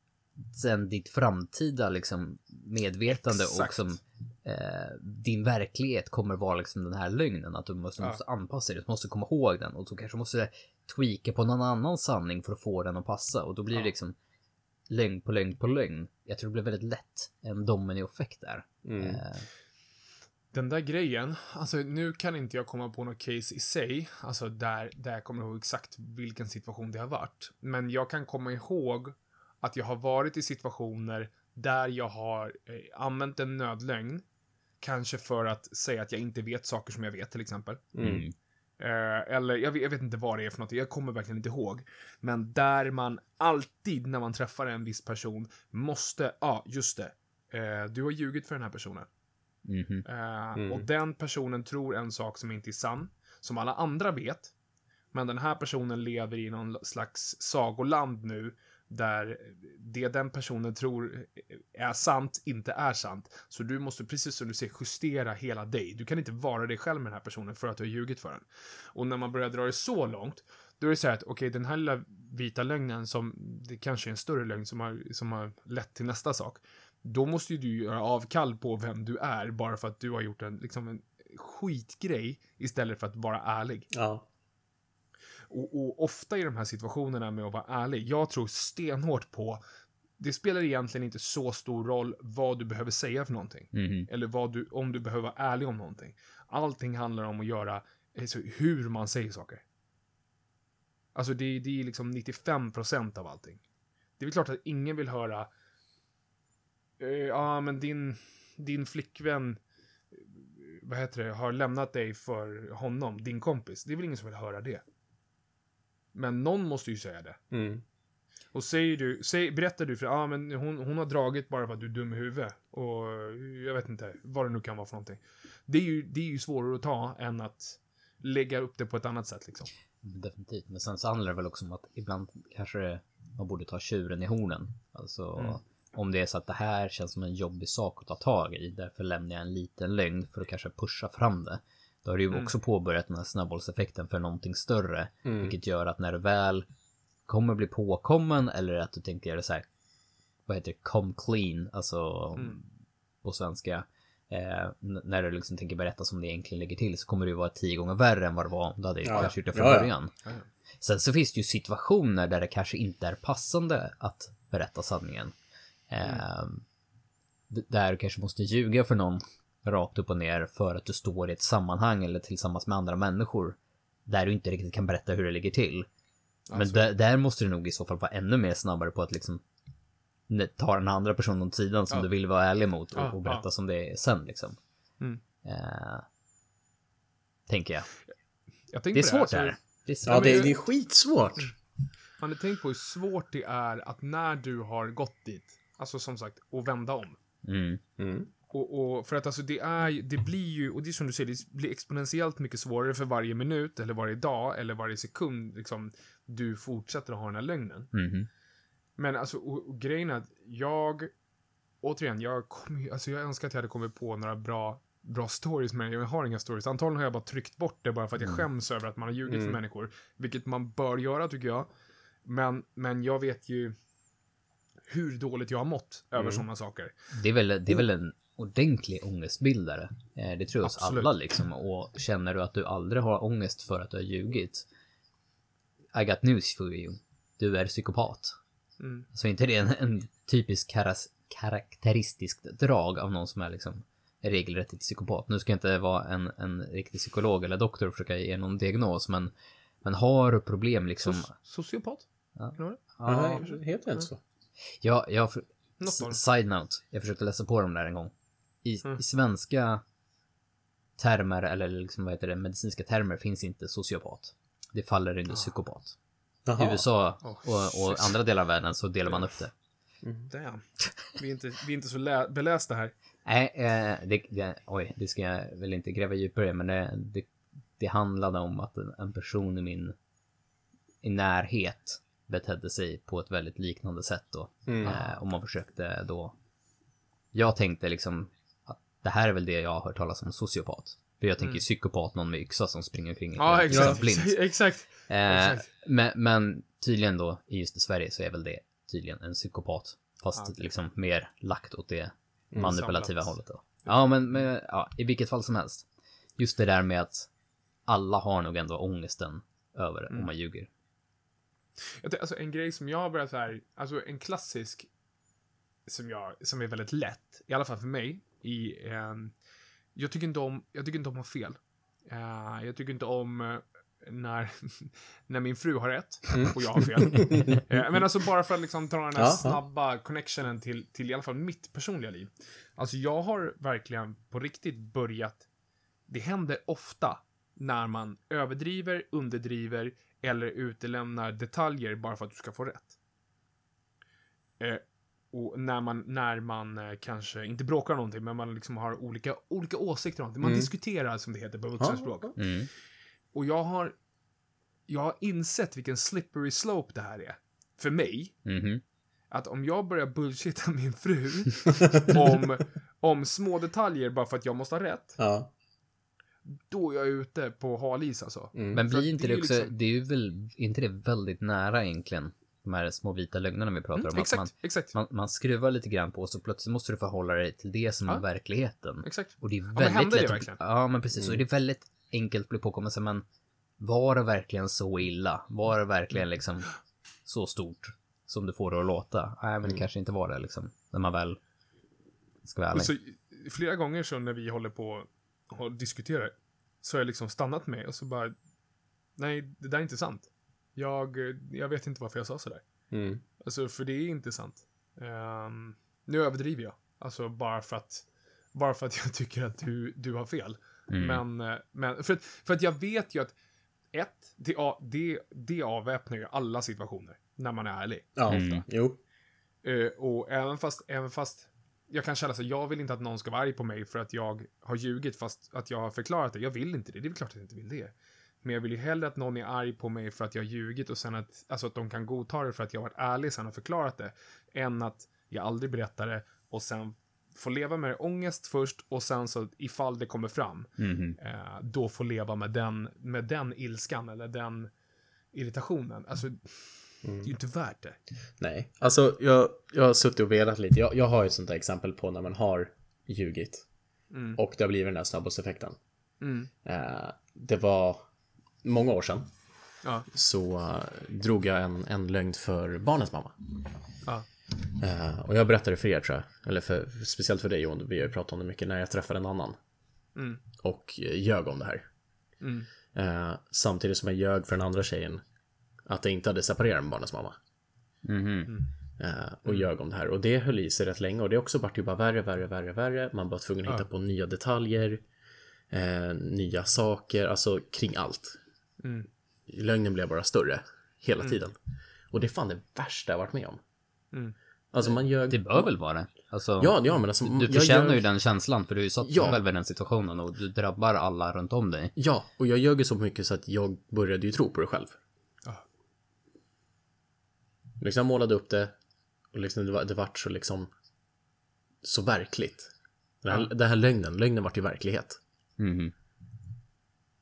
sen ditt framtida liksom, medvetande och Exakt. som eh, din verklighet kommer vara liksom den här lögnen. Att du måste, Ja. måste anpassa dig, du måste komma ihåg den och så kanske måste du tweaka på någon annan sanning för att få den att passa och då blir det Ja. liksom lögn på lögn på lögn. Jag tror det blir väldigt lätt en dominoeffekt där. Mm. Eh, Den där grejen, alltså nu kan inte jag komma på något case i sig, alltså där, där jag kommer ihåg exakt vilken situation det har varit. Men jag kan komma ihåg att jag har varit i situationer där jag har eh, använt en nödlögn, kanske för att säga att jag inte vet saker som jag vet till exempel. Mm. Eh, eller jag vet, jag vet inte vad det är för något, jag kommer verkligen inte ihåg. Men där man alltid när man träffar en viss person måste, ja, ah, just det. Eh, du har ljugit för den här personen. mhm. Eh, Mm. Och den personen tror en sak som inte är sann, som alla andra vet. Men den här personen lever i någon slags sagoland nu, där det den personen tror är sant, inte är sant. Så du måste, precis som du säger, justera hela dig. Du kan inte vara dig själv med den här personen för att du har ljugit för den. Och när man börjar dra det så långt, då är det så här att, okej, den här lilla vita lögnen som, det kanske är en större lögn som har, som har lett till nästa sak. Då måste ju du göra avkall på vem du är bara för att du har gjort en, liksom en skitgrej istället för att vara ärlig. Ja. Och, och ofta i de här situationerna med att vara ärlig, jag tror stenhårt på det spelar egentligen inte så stor roll vad du behöver säga för någonting. Mhm. Eller vad du, om du behöver vara ärlig om någonting. Allting handlar om att göra, alltså, hur man säger saker. Alltså det, det är liksom 95% av allting. Det är väl klart att ingen vill höra, eh, ja men din, din flickvän, eh, vad heter det, har lämnat dig för honom, din kompis. Det är väl ingen som vill höra det. Men någon måste ju säga det. Mm. Och säger du, säg, berättar du för ja men hon, hon har dragit bara för att du är dum i huvudet. Och jag vet inte, vad det nu kan vara för någonting. Det är ju, det är ju svårare att ta än att lägga upp det på ett annat sätt liksom. Definitivt. Men sen så handlar det väl också om att ibland kanske man borde ta tjuren i hornen. Alltså Mm. om det är så att det här känns som en jobbig sak att ta tag i. Därför lämnar jag en liten lögn för att kanske pusha fram det. Då har du ju Mm. också påbörjat den här snabbbollseffekten för någonting större. Mm. Vilket gör att när du väl kommer bli påkommen eller att du tänker göra så här. vad heter det, come clean, alltså Mm. på svenska. Eh, när du liksom tänker berätta som det egentligen ligger till så kommer det ju vara tio gånger värre än vad det var om du hade Ja, kanske gjort det från ja, ja. början. Ja. Sen så finns det ju situationer där det kanske inte är passande att berätta sanningen. Eh, d- där du kanske måste ljuga för någon rakt upp och ner för att du står i ett sammanhang eller tillsammans med andra människor där du inte riktigt kan berätta hur det ligger till. Men Alltså. där, där måste du nog i så fall vara ännu mer snabbare på att liksom ta den andra personen åt sidan som Ja. du vill vara ärlig mot och, Ja, och berätta ja. som det är sen liksom. Mm. Eh, tänker jag. Jag Det är svårt alltså, det här. Det är svårt. Ja, det, men- det är skitsvårt. Man har tänkt på hur svårt det är att när du har gått dit, alltså som sagt, och vända om. Mm. Mm. Och, och för att alltså det är det blir ju, och det är som du säger, det blir exponentiellt mycket svårare för varje minut, eller varje dag, eller varje sekund, liksom, du fortsätter att ha den här lögnen. Mhm. Men alltså, och, och grejen är att jag, återigen, jag ju, alltså jag önskar att jag hade kommit på några bra, bra stories, men jag har inga stories. Antagligen har jag bara tryckt bort det bara för att jag skäms över att man har ljugit för Mm. människor. Vilket man bör göra, tycker jag. Men, men jag vet ju hur dåligt jag har mått över Mm. sådana saker. Det är väl, det är väl en ordentlig ångestbildare. Eh, det tror jag hos Absolut. alla liksom. Och känner du att du aldrig har ångest för att du har ljugit. I got news for you. Du är psykopat. Mm. Så inte det är en, en typisk karas, karaktäristiskt drag av någon som är liksom regelrätt psykopat. Nu ska jag inte vara en, en riktig psykolog eller doktor och försöka ge någon diagnos, men, men har du problem liksom... So- sociopat? Ja. Ja, Nej, heter det inte så? Ja, jag, side note, jag försökte läsa på dem där en gång. I, Mm. I svenska termer, eller liksom vad heter det, medicinska termer finns inte sociopat. Det faller under psykopat. I Jaha. USA Oh, och, och andra delar av världen så delar man upp det. Damn. Vi är inte, vi är inte så lä- belästa här. Nej, eh, det, det, oj, det ska jag väl inte gräva djupare i, men det, det, det handlade om att en, en person i min i närhet betedde sig på ett väldigt liknande sätt då. Mm. Eh, och man försökte då... Jag tänkte liksom det här är väl det jag har hört talas om sociopat. För jag tänker Mm. psykopat, någon med yxa som springer omkring Ja, exakt. blind. exakt. Eh, exakt. men, men tydligen då, i just i Sverige så är väl det tydligen en psykopat. Fast Ah, okej. liksom mer lagt åt det Mm, manipulativa samlat. hållet då. Ja, men, men ja, i vilket fall som helst. Just det där med att alla har nog ändå ångesten över Mm. om man ljuger. Jag Alltså en grej som jag har börjat så här, alltså en klassisk som jag, som är väldigt lätt, i alla fall för mig, i, ehm, jag tycker inte om, jag tycker inte om att ha fel. Eh, jag tycker inte om eh, när, när min fru har rätt och jag har fel. Eh, men alltså bara för att liksom dra den här ja. snabba connectionen till, till i alla fall mitt personliga liv. Alltså jag har verkligen på riktigt börjat, det händer ofta när man överdriver, underdriver eller utelämnar detaljer bara för att du ska få rätt. Och när man, när man eh, kanske, inte bråkar om någonting, men man liksom har olika, olika åsikter om någonting. Man Mm. diskuterar, som det heter på vuxenspråk. Mm. Och jag har, jag har insett vilken slippery slope det här är. För mig. Mhm. Att om jag börjar bullshitta min fru om, om små detaljer bara för att jag måste ha rätt, Ja. då är jag ute på halis alltså. Mm. Men blir att inte det är också, liksom- det är ju väl, är inte det väldigt nära egentligen? De här små vita lögnerna vi pratar Mm, om. Att exakt, man, exakt, man, man skruvar lite grann på så plötsligt måste du förhålla dig till det som Ja. är verkligheten. exakt. Och det är men väldigt hände det lätt verkligen? att, Ja, men precis. Och Mm. det är väldigt enkelt att bli påkommen men var det verkligen så illa? Var det verkligen Mm. liksom så stort som du får det att låta? Nej, men det Mm. kanske inte var det liksom. När man väl ska vara Och ärlig. så, flera gånger så när vi håller på och diskuterar så har jag liksom stannat med och så bara Nej, det där är inte sant. Jag, jag vet inte varför jag sa sådär. Mm. Alltså, för det är inte sant. Ehm, nu överdriver jag. Alltså, bara för att, bara för att jag tycker att du, du har fel. Mm. Men, eh, men för, att, för att jag vet ju att ett, det, det, det avväpnar ju alla situationer när man är ärlig. Ja, Mm. ofta. Jo. Eh, och även fast, även fast jag kan känna så, jag vill inte att någon ska vara arg på mig för att jag har ljugit fast att jag har förklarat det. Jag vill inte det. Det är väl klart att jag inte vill det. Men jag vill ju hellre att någon är arg på mig för att jag har ljugit och sen att, alltså att de kan godta det för att jag har varit ärlig sen och förklarat det. Än att jag aldrig berättar det och sen får leva med det ångest först och sen så ifall det kommer fram, Mhm. eh, då får leva med den, med den ilskan eller den irritationen. Alltså, Det är ju inte värt det. Nej, alltså jag, jag har suttit och velat lite. Jag, jag har ju ett sånt där exempel på när man har ljugit. Mm. Och det har blivit den där snabbhetseffekten. Mm. Eh, det var många år sedan. Ja. Så eh, drog jag en, en lögn för barnens mamma. Ja. Eh, och jag berättade för er tror jag. Eller för, speciellt för dig Jon. Vi har ju pratat om det mycket när jag träffade en annan. Mm. Och eh, ljög om det här. Mm. Eh, samtidigt som jag ljög för den andra tjejen. Att jag inte hade separerat med barnens mamma. Mhm. Eh, och ljög om det här. Och det höll i sig rätt länge. Och det också varit ju bara värre, värre, värre, värre. Man var tvungen att hitta på nya detaljer. Nya saker, alltså kring allt. Mm. Lögnen blev bara större. Hela tiden. Och det är fan det värsta jag varit med om. Mm. Alltså man ljög... Det bör väl vara det? Alltså, Ja, ja men alltså. du förtjänar ljög- ju den känslan för du är ju satt Ja. själv i den situationen och du drabbar alla runt om dig. Ja, och jag ljög ju så mycket så att jag började ju tro på det själv. Ja. Liksom jag målade upp det och liksom det, var, det vart så liksom så verkligt. Den här, den här lögnen, lögnen vart ju verklighet. Mhm.